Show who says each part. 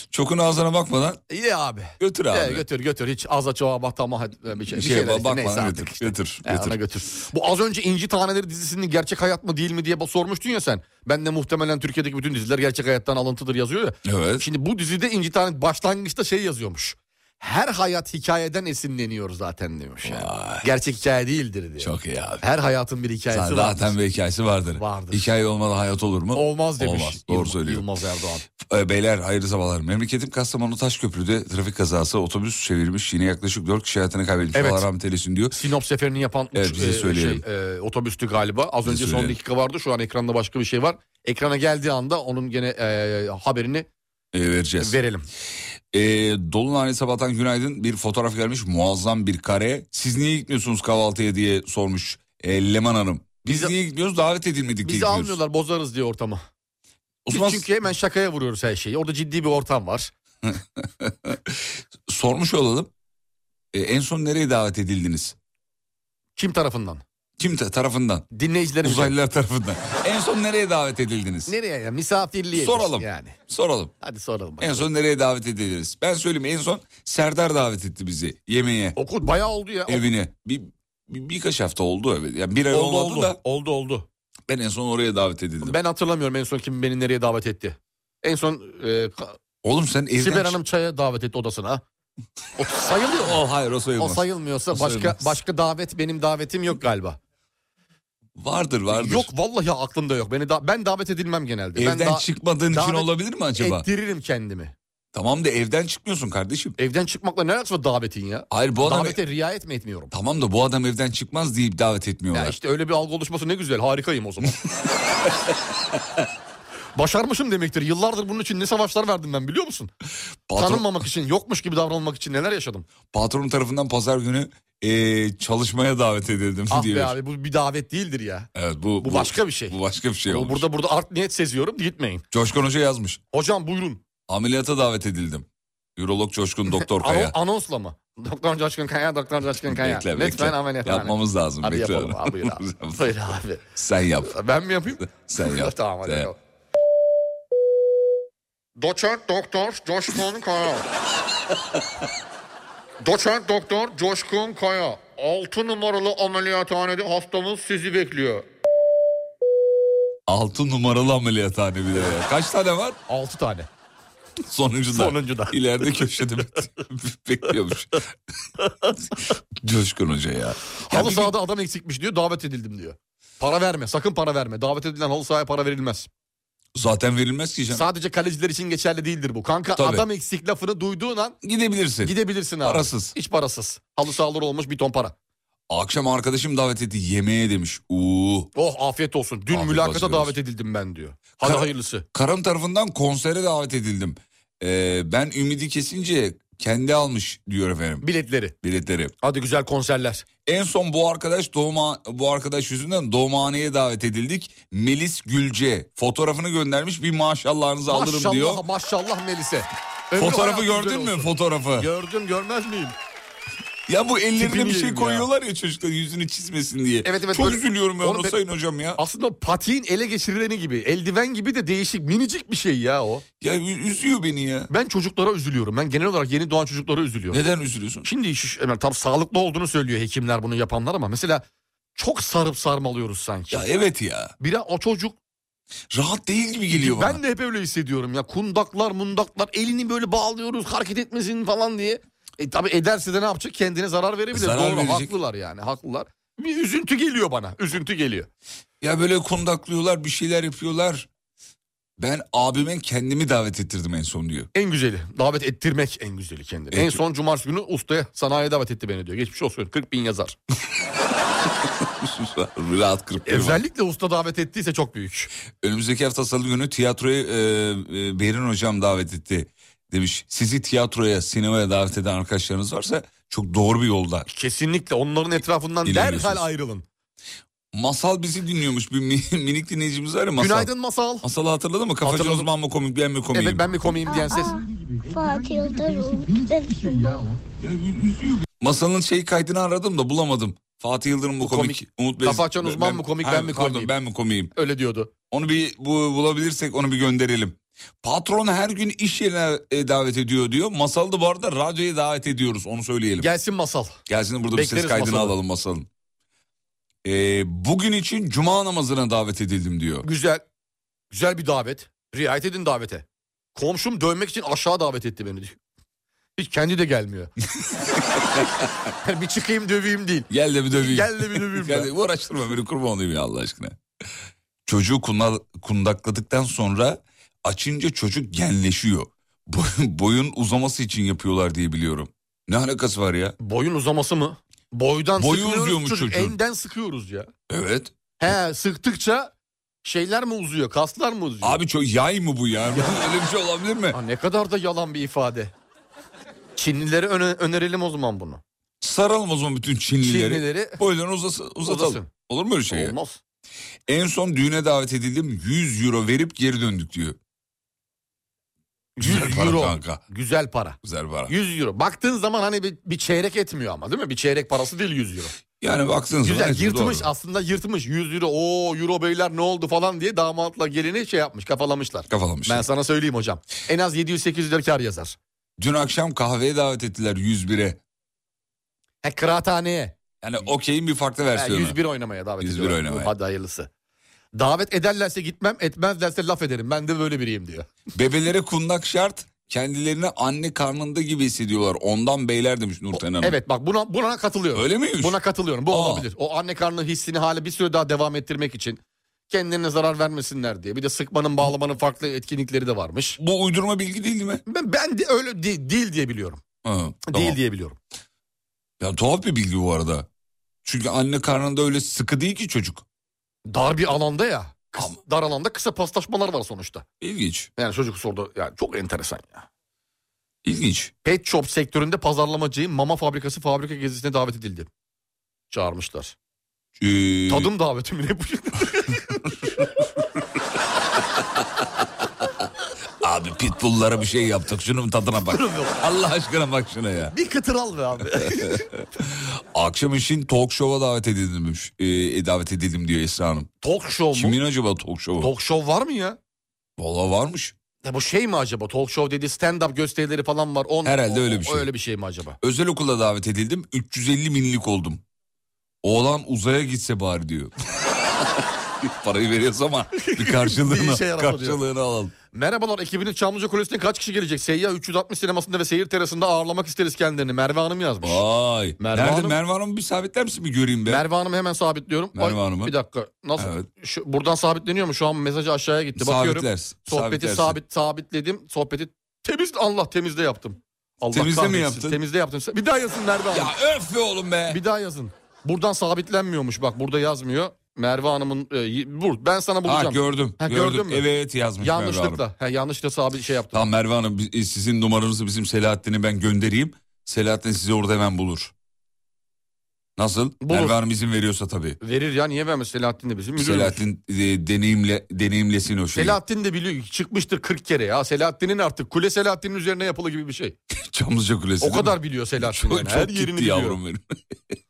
Speaker 1: Çokun ağzına bakmadan
Speaker 2: İyi abi.
Speaker 1: götür abi.
Speaker 2: Ee, götür götür hiç aza çoğa baktama bir şey,
Speaker 1: Bir
Speaker 2: bir
Speaker 1: şeye
Speaker 2: şeyler
Speaker 1: bak-
Speaker 2: işte,
Speaker 1: bakmadan
Speaker 2: neyse
Speaker 1: götür.
Speaker 2: artık işte.
Speaker 1: Götür.
Speaker 2: Ee,
Speaker 1: götür.
Speaker 2: ona götür. Bu az önce İnci Taneleri dizisinin gerçek hayat mı değil mi diye ba- sormuştun ya sen. Ben de muhtemelen Türkiye'deki bütün diziler gerçek hayattan alıntıdır yazıyor ya.
Speaker 1: Evet.
Speaker 2: Şimdi bu dizide İnci Tane başlangıçta şey yazıyormuş. Her hayat hikayeden esinleniyor zaten demiş. Yani. Gerçek hikaye değildir diyor.
Speaker 1: Çok iyi abi.
Speaker 2: Her hayatın bir hikayesi
Speaker 1: Zaten
Speaker 2: vardır.
Speaker 1: bir hikayesi vardır.
Speaker 2: Vardır.
Speaker 1: Hikaye olmadan hayat olur mu?
Speaker 2: Olmaz demiş.
Speaker 1: Olmaz. Doğru
Speaker 2: Yılmaz-
Speaker 1: söylüyor.
Speaker 2: Yılmaz Erdoğan.
Speaker 1: Ee, Beyler hayırlı sabahlar. Memleketim Kastamonu Taşköprü'de trafik kazası otobüs çevirmiş. Yine yaklaşık 4 kişi hayatını kaybetmiş.
Speaker 2: Evet.
Speaker 1: Allah rahmet eylesin diyor.
Speaker 2: Sinop seferini yapan
Speaker 1: Evet,
Speaker 2: uç-
Speaker 1: bize söyleyelim.
Speaker 2: şey, e, otobüstü galiba. Az
Speaker 1: Bize
Speaker 2: önce
Speaker 1: söyleyelim.
Speaker 2: son dakika vardı. Şu an ekranda başka bir şey var. Ekrana geldiği anda onun gene e, haberini
Speaker 1: Ee, vereceğiz.
Speaker 2: verelim.
Speaker 1: Ee, Dolunay sabahtan günaydın. Bir fotoğraf gelmiş. Muazzam bir kare. Siz niye gitmiyorsunuz kahvaltıya diye sormuş e, Leman Hanım. Biz
Speaker 2: Bizi-
Speaker 1: niye gitmiyoruz? Davet edilmedik diye
Speaker 2: Bizi
Speaker 1: gitmiyoruz.
Speaker 2: almıyorlar bozarız diye ortamı. Biz
Speaker 1: Osman
Speaker 2: çünkü hemen şakaya vuruyoruz her şeyi. Orada ciddi bir ortam var.
Speaker 1: sormuş olalım. Ee, en son nereye davet edildiniz?
Speaker 2: Kim tarafından?
Speaker 1: Kim ta- tarafından?
Speaker 2: Dinleyicilerimiz.
Speaker 1: Uzaylılar tarafından. En son nereye davet edildiniz?
Speaker 2: Nereye ya? Misafirliğe.
Speaker 1: Soralım.
Speaker 2: Yani.
Speaker 1: Soralım.
Speaker 2: Hadi soralım.
Speaker 1: En son nereye davet ediliriz? Ben söyleyeyim en son Serdar davet etti bizi yemeğe,
Speaker 2: E, Okul bayağı oldu ya.
Speaker 1: evine. Bir, bir- birkaç hafta E, oldu evet. Yani bir ay
Speaker 2: oldu
Speaker 1: olmadı
Speaker 2: oldu.
Speaker 1: da
Speaker 2: Oldu oldu.
Speaker 1: ben en son oraya davet edildim.
Speaker 2: Ben hatırlamıyorum en son kim beni nereye davet etti. En son e, ka-
Speaker 1: Oğlum sen evden...
Speaker 2: Sibel Hanım çaya davet etti odasına. O sayılıyor.
Speaker 1: O hayır o
Speaker 2: O
Speaker 1: sayılmaz.
Speaker 2: sayılmıyorsa
Speaker 1: O
Speaker 2: başka
Speaker 1: sayılmaz.
Speaker 2: başka davet benim davetim yok galiba.
Speaker 1: Vardır vardır.
Speaker 2: Yok vallahi aklımda yok. Beni da- ben davet edilmem genelde.
Speaker 1: Evden
Speaker 2: ben da-
Speaker 1: çıkmadığın için
Speaker 2: davet
Speaker 1: olabilir mi acaba?
Speaker 2: ettiririm kendimi.
Speaker 1: Tamam da evden çıkmıyorsun kardeşim.
Speaker 2: Evden çıkmakla ne alakası var davetin ya?
Speaker 1: Hayır bu adam...
Speaker 2: Davete riayet mi etmiyorum?
Speaker 1: Tamam da bu adam evden çıkmaz deyip davet etmiyorlar.
Speaker 2: Ya işte öyle bir algı oluşması ne güzel. Harikayım o zaman. Başarmışım demektir. Yıllardır bunun için ne savaşlar verdim ben biliyor musun?
Speaker 1: Patron,
Speaker 2: Tanınmamak için, yokmuş gibi davranılmak için neler yaşadım.
Speaker 1: patronun tarafından pazar günü eee, çalışmaya davet edildim
Speaker 2: Ah
Speaker 1: diyor.
Speaker 2: be abi bu bir davet değildir ya.
Speaker 1: Evet, bu,
Speaker 2: Bu başka bir şey.
Speaker 1: Bu başka bir şey
Speaker 2: Bu
Speaker 1: olmuş.
Speaker 2: burada burada art niyet seziyorum gitmeyin.
Speaker 1: Coşkun Hoca yazmış.
Speaker 2: Hocam buyurun.
Speaker 1: Ameliyata davet edildim. Ürolog Coşkun Doktor
Speaker 2: Ano-
Speaker 1: Kaya.
Speaker 2: anonsla mı? Doktor Coşkun Kaya, Doktor Coşkun Kaya.
Speaker 1: Bekle,
Speaker 2: Lütfen
Speaker 1: bekle.
Speaker 2: ameliyathane.
Speaker 1: Yapmamız lazım.
Speaker 2: Hadi
Speaker 1: bekle.
Speaker 2: yapalım abi. Buyur abi. Buyur abi.
Speaker 1: Sen yap.
Speaker 2: Ben mi yapayım?
Speaker 1: Sen yap.
Speaker 2: tamam hadi
Speaker 1: Sen
Speaker 2: yapalım. Doçent Doktor Coşkun Kaya. Doçent Doktor Coşkun Kaya. 6 numaralı ameliyathanede hastamız sizi bekliyor.
Speaker 1: 6 numaralı ameliyathane bir de. ya. Kaç tane var?
Speaker 2: 6 tane.
Speaker 1: Sonuncu da.
Speaker 2: Sonuncu da.
Speaker 1: İleride köşede bek- bekliyormuş. Coşkun Hoca ya. Ya
Speaker 2: Halı
Speaker 1: bir-
Speaker 2: sahada adam eksikmiş diyor davet edildim diyor. Para verme sakın para verme. Davet edilen halı sahaya para verilmez.
Speaker 1: Zaten verilmez ki canım.
Speaker 2: Sadece kaleciler için geçerli değildir bu. Kanka
Speaker 1: Tabii.
Speaker 2: adam eksik lafını duyduğun an
Speaker 1: Gidebilirsin.
Speaker 2: gidebilirsin abi.
Speaker 1: Parasız.
Speaker 2: Hiç parasız. Halı sahaları olmuş bir ton para.
Speaker 1: Akşam arkadaşım davet etti yemeğe demiş. Uuu.
Speaker 2: Oh afiyet olsun. Dün
Speaker 1: Afiyet
Speaker 2: mülakata
Speaker 1: olsun.
Speaker 2: davet edildim ben diyor. Hadi
Speaker 1: Kar-
Speaker 2: hayırlısı.
Speaker 1: Karım tarafından konsere davet edildim. Ee, ben ümidi kesince kendi almış diyor efendim
Speaker 2: Biletleri.
Speaker 1: biletleri.
Speaker 2: Hadi güzel konserler.
Speaker 1: En son bu arkadaş doğuma bu arkadaş yüzünden doğumhaneye davet edildik. Melis Gülce fotoğrafını göndermiş bir maşallahınızı alırım
Speaker 2: maşallah
Speaker 1: diyor.
Speaker 2: maşallah Melis'e. Ömrü
Speaker 1: Fotoğrafı
Speaker 2: hayatı
Speaker 1: gördün mü
Speaker 2: güzel olsun.
Speaker 1: fotoğrafı?
Speaker 2: Gördüm görmez miyim?
Speaker 1: Ya bu ellerine
Speaker 2: Tipini
Speaker 1: bir şey
Speaker 2: yerim ya.
Speaker 1: koyuyorlar ya, çocuklar yüzünü çizmesin diye.
Speaker 2: Evet, evet,
Speaker 1: Çok
Speaker 2: böyle-
Speaker 1: üzülüyorum ben
Speaker 2: Onu
Speaker 1: ona
Speaker 2: ben-
Speaker 1: sayın hocam ya.
Speaker 2: Aslında patiğin ele geçirileni gibi, eldiven gibi de değişik, minicik bir şey ya o.
Speaker 1: Ya ü- üzüyor beni ya.
Speaker 2: Ben çocuklara üzülüyorum. Ben genel olarak yeni doğan çocuklara üzülüyorum.
Speaker 1: Neden üzülüyorsun?
Speaker 2: Şimdi iş, Ömer, tam sağlıklı olduğunu söylüyor hekimler bunu yapanlar ama mesela çok sarıp sarmalıyoruz sanki.
Speaker 1: Ya evet ya.
Speaker 2: Biraz o çocuk
Speaker 1: Rahat değil gibi geliyor bana.
Speaker 2: Ben de hep öyle hissediyorum ya. Kundaklar mundaklar elini böyle bağlıyoruz hareket etmesin falan diye. E tabi ederse de ne yapacak? Kendine zarar verebilir.
Speaker 1: Zarar
Speaker 2: Doğru
Speaker 1: verecek.
Speaker 2: haklılar yani haklılar. Bir üzüntü geliyor bana. Üzüntü geliyor.
Speaker 1: Ya böyle kundaklıyorlar bir şeyler yapıyorlar. Ben abime kendimi davet ettirdim en son diyor.
Speaker 2: En güzeli davet ettirmek en güzeli kendini.
Speaker 1: Evet.
Speaker 2: En son cumartesi günü ustaya sanayiye davet etti beni diyor. Geçmiş olsun 40 bin yazar.
Speaker 1: Rahat kırıp duruyor.
Speaker 2: Özellikle usta davet ettiyse çok büyük.
Speaker 1: Önümüzdeki hafta salı günü tiyatroya e, e, Behrin hocam davet etti demiş. Sizi tiyatroya, sinemaya davet eden arkadaşlarınız varsa çok doğru bir yolda.
Speaker 2: Kesinlikle onların etrafından
Speaker 1: İlerliyorsunuz.
Speaker 2: derhal ayrılın.
Speaker 1: Masal bizi dinliyormuş bir mi- minik dinleyicimiz var ya Masal.
Speaker 2: Günaydın Masal.
Speaker 1: Masal'ı hatırladın mı? Kafacı
Speaker 2: Hatırladım.
Speaker 1: uzman mı komik ben mi komiyim?
Speaker 2: Evet ben bir komiyim diyen ses.
Speaker 3: Fatih Yıldırım.
Speaker 1: Masal'ın şey kaydını aradım da bulamadım. Fatih Yıldırım mı
Speaker 2: Bu
Speaker 1: komik?
Speaker 2: komik.
Speaker 1: Umut
Speaker 2: Kafa açan uzman mı komik,
Speaker 1: Ha,
Speaker 2: ben mi
Speaker 1: pardon,
Speaker 2: komiyim?
Speaker 1: Ben mi komiyim?
Speaker 2: Öyle diyordu.
Speaker 1: Onu bir bu, bulabilirsek onu bir gönderelim. Patron her gün iş yerine e, davet ediyor diyor. Masal da bu arada radyoya davet ediyoruz onu söyleyelim.
Speaker 2: Gelsin Masal.
Speaker 1: Gelsin burada bir ses
Speaker 2: Bekleriz
Speaker 1: kaydını
Speaker 2: Masal'ı.
Speaker 1: alalım Masal'ın. Ee, bugün için cuma namazına davet edildim diyor.
Speaker 2: Güzel. Güzel bir davet. Riayet edin davete. Komşum dövmek için aşağı davet etti beni diyor. Hiç kendi de gelmiyor. Yani bir çıkayım döveyim değil.
Speaker 1: Gel de bir döveyim.
Speaker 2: Gel de bir döveyim
Speaker 1: Gel
Speaker 2: ben.
Speaker 1: de- uğraştırma beni kurban olayım ya Allah aşkına. Çocuğu kuna- kundakladıktan sonra açınca çocuk genleşiyor. Boy- boyun uzaması için yapıyorlar diye biliyorum. Ne alakası var ya?
Speaker 2: Boyun uzaması mı? Boydan
Speaker 1: Boyu
Speaker 2: sıkıyoruz
Speaker 1: uzuyormuş
Speaker 2: çocuk.
Speaker 1: çocuğun.
Speaker 2: Enden sıkıyoruz ya.
Speaker 1: Evet.
Speaker 2: He sıktıkça şeyler mi uzuyor? Kaslar mı uzuyor?
Speaker 1: Abi çok yay mı bu ya? Öyle bir şey olabilir mi?
Speaker 2: Ha, ne kadar da yalan bir ifade. Çinlilere öne- önerelim o zaman bunu.
Speaker 1: Saralım o zaman bütün Çinlileri.
Speaker 2: Çinlileri
Speaker 1: Boylarını uzası- uzatalım.
Speaker 2: Uzasın.
Speaker 1: Olur mu öyle şey? ya?
Speaker 2: olmaz.
Speaker 1: En son düğüne davet edildim. 100 euro verip geri döndük diyor.
Speaker 2: 100
Speaker 1: Güzel para
Speaker 2: euro.
Speaker 1: kanka.
Speaker 2: Güzel para.
Speaker 1: Güzel para.
Speaker 2: 100 euro. Baktığın zaman hani bir, bir çeyrek etmiyor ama değil mi? Bir çeyrek parası değil 100 euro.
Speaker 1: Yani baksanıza.
Speaker 2: Güzel
Speaker 1: bence
Speaker 2: yırtmış
Speaker 1: doğru.
Speaker 2: aslında yırtmış 100 euro o euro beyler ne oldu falan diye damatla gelini şey yapmış kafalamışlar.
Speaker 1: Kafalamış.
Speaker 2: Ben sana söyleyeyim hocam en az 700-800 lira kar yazar.
Speaker 1: Dün akşam kahveye davet ettiler 101'e.
Speaker 2: He kıraathaneye
Speaker 1: Yani okeyin bir farklı
Speaker 2: He,
Speaker 1: versiyonu.
Speaker 2: 101 oynamaya davet
Speaker 1: 101
Speaker 2: ediyorlar.
Speaker 1: oynamaya.
Speaker 2: Hadi hayırlısı. Davet ederlerse gitmem etmezlerse laf ederim ben de böyle biriyim diyor.
Speaker 1: Bebelere kundak şart. Kendilerini anne karnında gibi hissediyorlar. Ondan beyler demiş Nurten Hanım.
Speaker 2: Evet bak buna, buna katılıyorum.
Speaker 1: Öyle miymiş?
Speaker 2: Buna katılıyorum bu
Speaker 1: Aa.
Speaker 2: olabilir. O anne karnı hissini hala bir süre daha devam ettirmek için kendilerine zarar vermesinler diye. Bir de sıkmanın bağlamanın farklı etkinlikleri de varmış.
Speaker 1: Bu uydurma bilgi değil mi?
Speaker 2: Ben, ben de öyle değil, değil diye biliyorum.
Speaker 1: Ha, tamam.
Speaker 2: Değil diye biliyorum.
Speaker 1: Ya tuhaf bir bilgi bu arada. Çünkü anne karnında öyle sıkı değil ki çocuk.
Speaker 2: Dar bir alanda ya. Kıs- dar alanda kısa paslaşmalar var sonuçta.
Speaker 1: İlginç.
Speaker 2: Yani çocuk sordu. Yani çok enteresan ya.
Speaker 1: İlginç.
Speaker 2: Pet shop sektöründe pazarlamacıyım. Mama fabrikası fabrika gezisine davet edildi. Çağırmışlar.
Speaker 1: Ee,
Speaker 2: Tadım daveti mi ne bu?
Speaker 1: Abi pitbulllara bir şey yaptık. Şunun tadına bak. Allah aşkına bak şuna ya.
Speaker 2: bir kıtır al be abi.
Speaker 1: Akşam için talk show'a davet edilmiş. Ee, davet edildim diyor Esra Hanım.
Speaker 2: Talk show mu?
Speaker 1: Kimin acaba talk show'u?
Speaker 2: Talk show var mı ya?
Speaker 1: Valla varmış.
Speaker 2: Ya bu şey mi acaba? Talk show dedi stand up gösterileri falan var. On,
Speaker 1: Herhalde
Speaker 2: o-
Speaker 1: öyle bir şey.
Speaker 2: Öyle bir şey mi acaba?
Speaker 1: Özel okula davet edildim. 350 binlik oldum. Oğlan uzaya gitse bari diyor. Parayı veriyoruz ama bir
Speaker 2: Bir
Speaker 1: karşılığını,
Speaker 2: işe yaramaz
Speaker 1: karşılığını alalım.
Speaker 2: Merhabalar ekibinin Çamlıca Kulesi'ne kaç kişi gelecek? Seyyah 360 sinemasında ve seyir terasında ağırlamak isteriz kendilerini. Merve Hanım yazmış.
Speaker 1: Vay.
Speaker 2: Merve
Speaker 1: Nerede
Speaker 2: Hanım-
Speaker 1: Merve Hanım'ı bir sabitler misin bir göreyim ben?
Speaker 2: Merve Hanım'ı hemen sabitliyorum. Ay,
Speaker 1: Merve Hanım'ı.
Speaker 2: Bir dakika. Nasıl?
Speaker 1: Evet.
Speaker 2: Şu, buradan sabitleniyor mu? Şu an mesajı aşağıya gitti. Bakıyorum.
Speaker 1: Sabitlersin.
Speaker 2: Sohbeti
Speaker 1: sabitlersin.
Speaker 2: sabit sabitledim. Sohbeti temiz Allah temizde yaptım. Allah
Speaker 1: Temizde mi
Speaker 2: kahretsin,
Speaker 1: yaptın?
Speaker 2: Temizde yaptım. Bir daha yazın Merve Hanım.
Speaker 1: Ya öf be oğlum be.
Speaker 2: Bir daha yazın. Buradan sabitlenmiyormuş bak burada yazmıyor. Merve Hanım'ın e, y- bur. Ben sana bulacağım.
Speaker 1: Ha gördüm.
Speaker 2: Ha,
Speaker 1: gördüm.
Speaker 2: gördün mü?
Speaker 1: Evet yazmış Merve Hanım.
Speaker 2: yanlışlıkla. He, yanlışlıkla sabit şey yaptım.
Speaker 1: Tamam Merve Hanım biz- e, sizin numaranızı bizim Selahattin'e ben göndereyim. Selahattin sizi orada hemen bulur. Nasıl?
Speaker 2: Bulur.
Speaker 1: Merve Hanım izin veriyorsa tabii.
Speaker 2: Verir ya niye vermez Selahattin de bizim müdürümüz.
Speaker 1: Selahattin şey- e, deneyimle deneyimlesin o şeyi.
Speaker 2: Selahattin de biliyor çıkmıştır 40 kere ya. Selahattin'in artık kule Selahattin'in üzerine yapılı gibi bir şey.
Speaker 1: Çamlıca Kulesi.
Speaker 2: O
Speaker 1: değil mi?
Speaker 2: kadar biliyor Selahattin.
Speaker 1: çok,
Speaker 2: yani.
Speaker 1: çok
Speaker 2: Her
Speaker 1: gitti
Speaker 2: yerini biliyor.
Speaker 1: yavrum benim.